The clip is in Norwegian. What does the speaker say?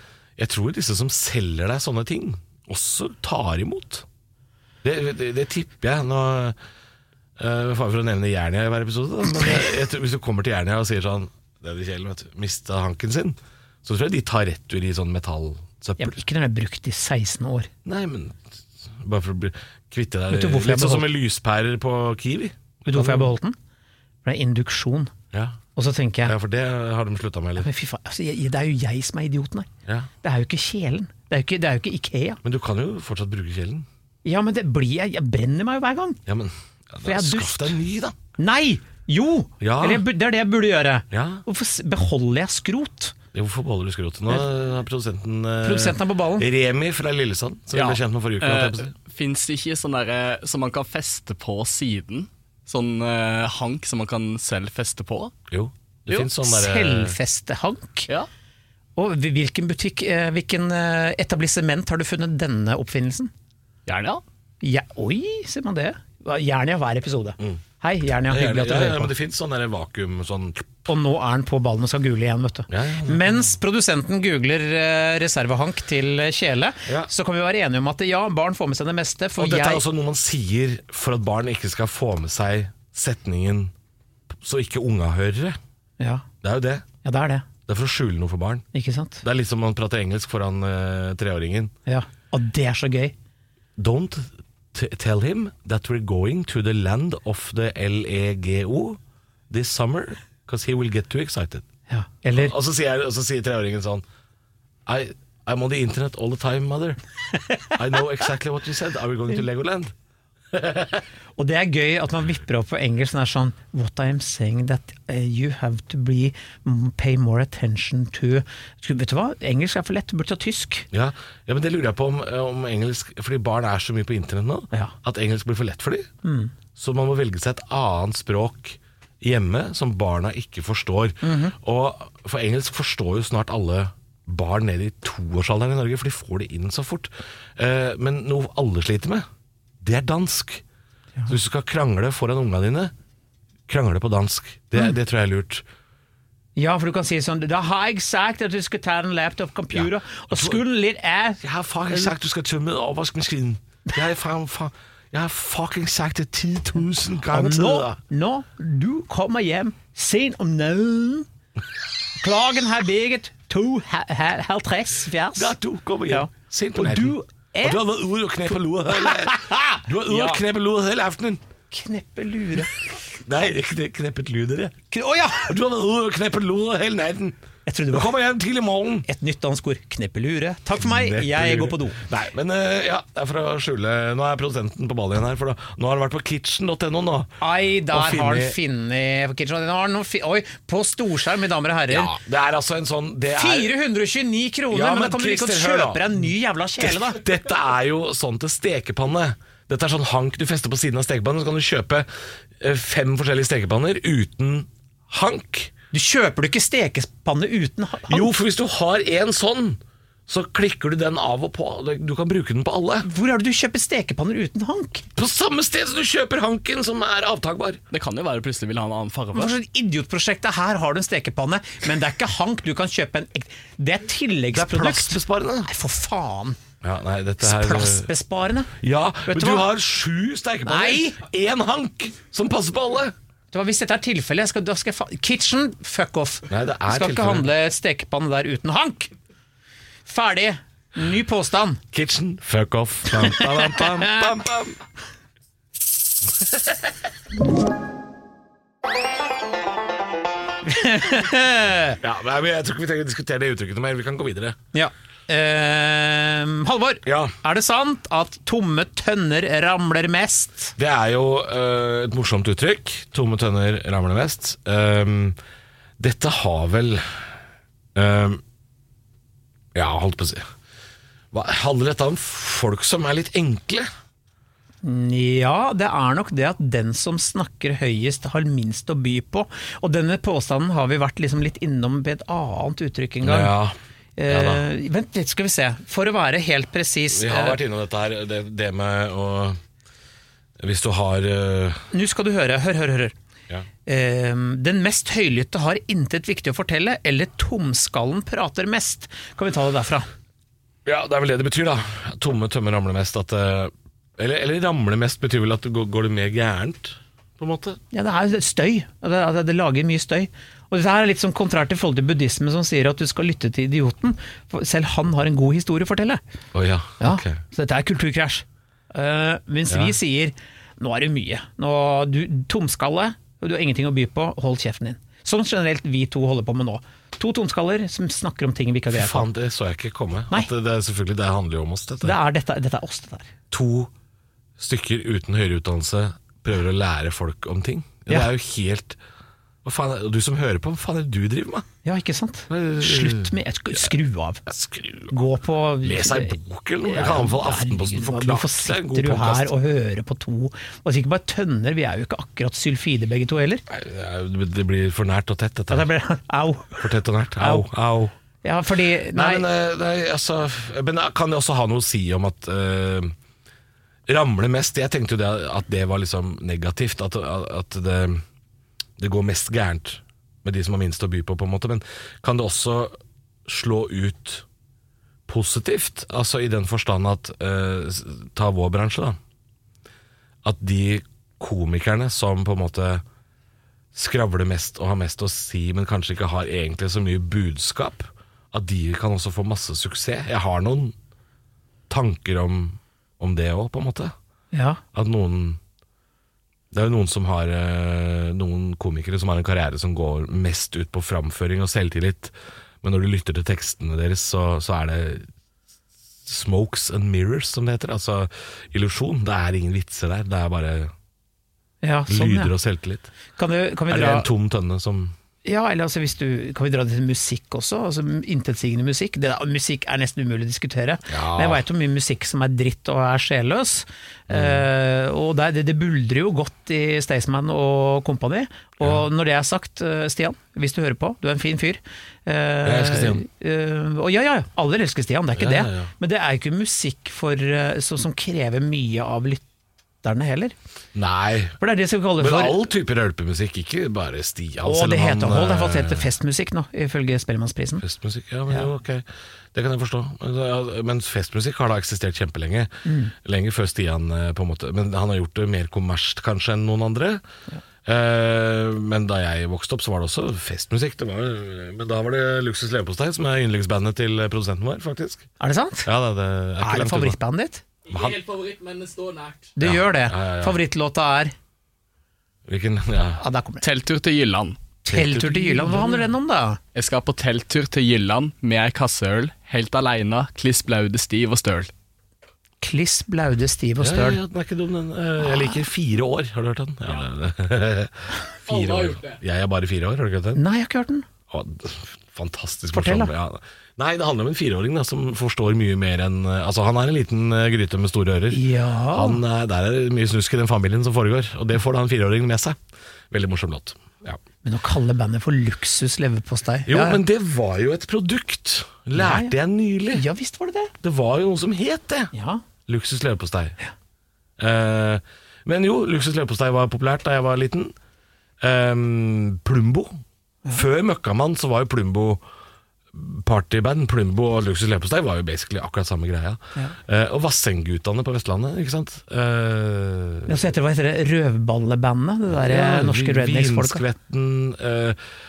Jeg tror disse som selger deg sånne ting, også tar imot. Det, det, det tipper jeg. Nå uh, Fare for å nevne Jernia i hver episode, da, men jeg, jeg, tror- hvis du kommer til Jernia og sier sånn Det er det Kjell, vet du. Mista hanken sin. Så tror jeg de tar retur i sånn Ja, metallsøppel. men ikke når den er brukt i 16 år. Nei, men Bare for å bli, kvitte Vet deg du hvorfor jeg Litt sånn som beholdt- med lyspærer på Kiwi. Vet du hvorfor jeg beholdt den? For det er induksjon. Ja, Og så tenker ja jeg for det har de slutta med, eller? men fy faen, altså, jeg- det er jo jeg som er idioten her. Ja. Det er jo ikke kjelen. Det er jo ikke, det er jo ikke Ikea. Men du kan jo fortsatt bruke kjelen. Ja, men det blir jeg, jeg brenner meg jo hver gang. Ja, men ja, jeg da, er Skaff dust. deg en ny, da! Nei! Jo! Ja. Eller jeg bur- det er det jeg burde gjøre. Ja. Hvorfor s- beholder jeg skrot? Ja, Hvorfor beholder du skrotet nå? har Produsenten, eh, Produsenten er på ballen. Remi fra Lillesand, som vi ble kjent med forrige uke. holdt jeg på å si. Fins det ikke sånn derre som man kan feste på siden? Sånn eh, hank som man kan selv feste på? Eh, Jo, det Jo, finnes sånn derre Selvfestehank? Ja. Og hvi- hvilken butikk, eh, hvilken eh, etablissement har du funnet denne oppfinnelsen? Gjerne, ja. Ja. Oi, sier man det? Hva- Jernia hver episode. Hei, ja, Jernia, hyggelig at du ja, Mm. ja, hører men på. det fins sånn derre vakuum sånn Og nå er han på ballen og skal google igjen, vet du. Ja, ja, ja. Mens produsenten googler eh, reservehank til eh, kjele, Ja. så kan vi være enige om at ja, barn får med seg det meste. For Og dette jeg, er også noe man sier for at barn ikke skal få med seg setningen så ikke unga hører det. ja, Det er jo det. ja, det er det. Det er for å skjule noe for barn. Ikke sant? Det er litt som man prater engelsk foran eh, treåringen. Ja. Og det er så gøy. Don't t tell him that we're going to the land of the LEGO this summer, because he will get too excited. Ja. Eller Og så sier, jeg- og så sier treåringen sånn I, I'm on the internet all the time, mother. I know exactly what you said. Are we going to Legoland? Og det er gøy at man vipper opp på engelsk og er sånn What I am saying that eh, you have to be mm, pay more attention to Sku- Vet du hva, engelsk er for lett, du burde ta tysk. Ja, ja men det lurer jeg på om, eh, om engelsk Fordi barn er så mye på internett nå Ja. at engelsk blir for lett for dem. Så man må velge seg et annet språk hjemme som barna ikke forstår. Og For engelsk forstår jo snart alle barn ned i toårsalderen i Norge, for de får det inn så fort. Eh, men noe alle sliter med, det er dansk. Så hvis du skal krangle foran unga dine, krangle på dansk. Det, det tror jeg er lurt. Ja, for du kan si sånn Da har jeg sagt at du skal ta en laptop computer og skulle litt ass Jeg har fucking sagt, du skal tømme overvaskmaskinen. Jeg har, faen- faen- jeg har fucking sagt det 10 000 ganger Og nå, tidligere. når du kommer hjem sent om natten Klokken har beget to ha- ha- halvtreds fjers. Ja, du kommer hjem Ja. sent på Og natten. du er- Og du har været ude og knæppe luret hele Du har været ude og Ja. knæppe luret hele aftenen. Kneppe lure Nej, det er knæ- knæppet luret. Å ja! Du har været ude og knæppe luret hele natten. Jeg trodde det Du var kommer hjem tidlig i morgen. et nytt dansk ord. Kneppe lure. Takk for meg, jeg går på do. Nei, men eh, ja, det er for å skjule Nå er produsenten på ball igjen her, for da, nå har han vært på kitchen.no nå. Ai, der Og har han funnet- funnet Kitchen. Nå har han noe fi- Oi, på storskjerm, mine damer og herrer. Ja, det er altså en sånn det er, 429 kroner, Ja, men, men da kan du ikke Christer, hør da. kjøpe deg en ny jævla kjele, da. Dette er jo sånn til stekepanne. Dette er sånn hank du fester på siden av stekepannen, så kan du kjøpe eh, fem forskjellige stekepanner uten hank. Du kjøper du ikke stekespanne uten ha- han- Jo, for hvis du har en sånn, så klikker du den av og på. Du kan bruke den på alle. Hvor er det du kjøper stekepanner uten hank? På samme sted som du kjøper hanken som er avtakbar. Det kan jo være du plutselig vil ha en annen Hva farge. slags idiotprosjekt er her? Har du en stekepanne, men det er ikke hank. Du kan kjøpe en ek- Det er Det er tilleggsprodukt. plassbesparende. Nei, for faen. Ja, nei, dette her Plassbesparende. Ja, men Vet du du hva? har sju Nei! stekepanner. Én hank som passer på alle. Vet du hva, Hvis dette er tilfellet, jeg skal, da skal jeg fa Kitchen, fuck off. Nei, det er Jeg skal tilfellet. ikke handle stekepanne der uten hank. Ferdig. Ny påstand. Kitchen, fuck off. Bam, bam, bam, bam, bam. Ja, nei, men Jeg tror ikke vi trenger å diskutere det uttrykket noe mer. Vi kan gå videre. Ja. Eh, Halvor, Ja. er det sant at tomme tønner ramler mest? Det er jo eh, et morsomt uttrykk. Tomme tønner ramler mest. Ehm, dette har vel ehm, Ja, holdt på å si Hva, Handler dette om folk som er litt enkle? Ja, det er nok det at den som snakker høyest, har minst å by på. Og denne påstanden har vi vært liksom litt innom ved et annet uttrykk en gang. Ja, ja da. Eh, vent litt, skal vi se. For å være helt presis Vi eh, har vært innom dette her. Det, det med å Hvis du har eh, Nå skal du høre. Hør, hør, hør. hør. ja. Eh, den mest høylytte har intet viktig å fortelle, eller tomskallen prater mest. Kan vi ta det derfra? ja, det er vel det det betyr, da. Tomme tømmer ramler mest. At, eh, eller, eller ramler mest betyr vel at det går, går det mer gærent, på en måte? Ja, det er støy. Det, det, det lager mye støy. Og dette her er litt sånn kontrært til forhold til buddhisme, som sier at du skal lytte til idioten. For selv han har en god historie å fortelle. Å ja. Ja, ok. Så dette er kulturkrasj. Eh, mens vi sier nå er det mye. Nå, du tomskalle, og du har ingenting å by på, hold kjeften din. Som generelt vi to holder på med nå. To tomskaller som snakker om ting vi ikke har greie på. Faen, det så jeg ikke komme. Nei. At det, det, er selvfølgelig, det handler jo om oss, dette. Det er dette, dette er oss, dette her. To stykker uten høyere utdannelse prøver å lære folk om ting. Det Ja. er jo helt Hva faen er, og Du som hører på, hva faen er det du driver med? Ja, ikke sant? Nei, Slutt med sk- Skru av. Jeg Skru Gå på Les ei bok eller noe. Jeg kan anbefale Aftenposten for klart. Hvorfor Det er en sitter god du her podcast. og hører på to Og sikkert bare tønner, vi er jo ikke akkurat sylfide begge to heller. Nei, det er- Det blir for nært og tett, dette. Ja, det her. ble, au. For tett og nært. Au, au. Ja, fordi Nei, Nei, men, eh, nei, altså, men det kan det også ha noe å si om at eh, Ramle mest Jeg tenkte jo det at det var liksom negativt. At, at det, det går mest gærent med de som har minst å by på, på en måte. Men kan det også slå ut positivt? Altså i den forstand at eh, s- Ta vår bransje, da. At de komikerne som på en måte skravler mest og har mest å si, men kanskje ikke har egentlig så mye budskap, at de kan også få masse suksess. Jeg har noen tanker om, om det òg, på en måte. ja. At noen Det er jo noen som har eh, Noen komikere som har en karriere som går mest ut på framføring og selvtillit, men når du lytter til tekstene deres, så, så er det Smokes and mirrors, som det heter. Altså illusjon. Det er ingen vitser der. Det er bare ja sånn, lyder ja. og selvtillit. Kan, du, kan vi Er det dra en tom tønne som Ja, eller altså hvis du, kan vi dra det til musikk også? Altså Intetsigende musikk. Det, musikk er nesten umulig å diskutere. Ja. Men jeg veit om mye musikk som er dritt og er sjelløs. Mm. Eh, og det, er- det, det buldrer jo godt i Staysman og kompani. Og når det er sagt, eh, Stian, hvis du hører på, du er en fin fyr. Eh, Jeg elsker Stian. eh, og ja, ja, alle elsker Stian, det er ikke Ja, det. ja, ja. Men det er jo ikke musikk for, eh, så, som krever mye av lytterne heller. Nei, For det er det som vi kaller Men for all typer hølpemusikk, ikke bare Stian. Å, selv det om han, heter, hold deg fast, det eh, heter festmusikk nå, ifølge Spellemannsprisen. Festmusikk, ja, men Ja. jo, ok Det kan jeg forstå Men da- Men festmusikk har da eksistert kjempelenge Mm. Lenge før Stian eh, på en måte Men han har gjort det mer kommersielt kanskje enn noen andre Eh, Men da jeg vokste opp så var det også festmusikk det var, Men da var det Luksus Leverpostei Som er yndlingsbandet til produsenten vår faktisk Er det sant? Ja, det, det er, ikke Er det langt unna. favorittbandet ditt? Ikke helt favoritt, men det står nært. Det gjør det. ja, ja, ja. Favorittlåta er Hvilken, ja Ja, der kommer det. Telttur til Jylland. Telttur til Jylland. Hva handler den om, da? Jeg skal på telttur til Jylland med ei kasseøl, helt aleine, kliss blaude, stiv og støl. Kliss, blaude, stiv og Ja, ja, støl. ja, den er ikke dum, den. Eh, Jeg liker fire år, har du hørt den? Ja, det- Alle fire har år. gjort det. Jeg er bare fire år, har du ikke hørt den? Nei, jeg har ikke hørt den. Å, d- fantastisk Fortell, morsom. Ja. Nei, det handler om en fireåring da, som forstår mye mer enn Altså, han er en liten eh, gryte med store ører. Ja. Han, eh, der er det mye snusk i den familien som foregår, og det får da en fireåring med seg. Veldig morsom låt. Ja. Men å kalle bandet for Luksus leverpostei Jo, ja. men det var jo et produkt, lærte jeg nylig. ja visst var det det. Det var jo noe som het det. Ja. Luksus leverpostei. Eh, men jo, luksus leverpostei var populært da jeg var liten. Ehm, Plumbo. Før Møkkamann så var jo Plumbo partyband. Plumbo og luksus leverpostei var jo basically akkurat samme greia. Eh, og Vassendgutane på Vestlandet, ikke sant. Eh, Ja, så heter det, hva heter det? Røvballebandet? Det derre norske vi- rednecks-folka? Vinskvetten eh,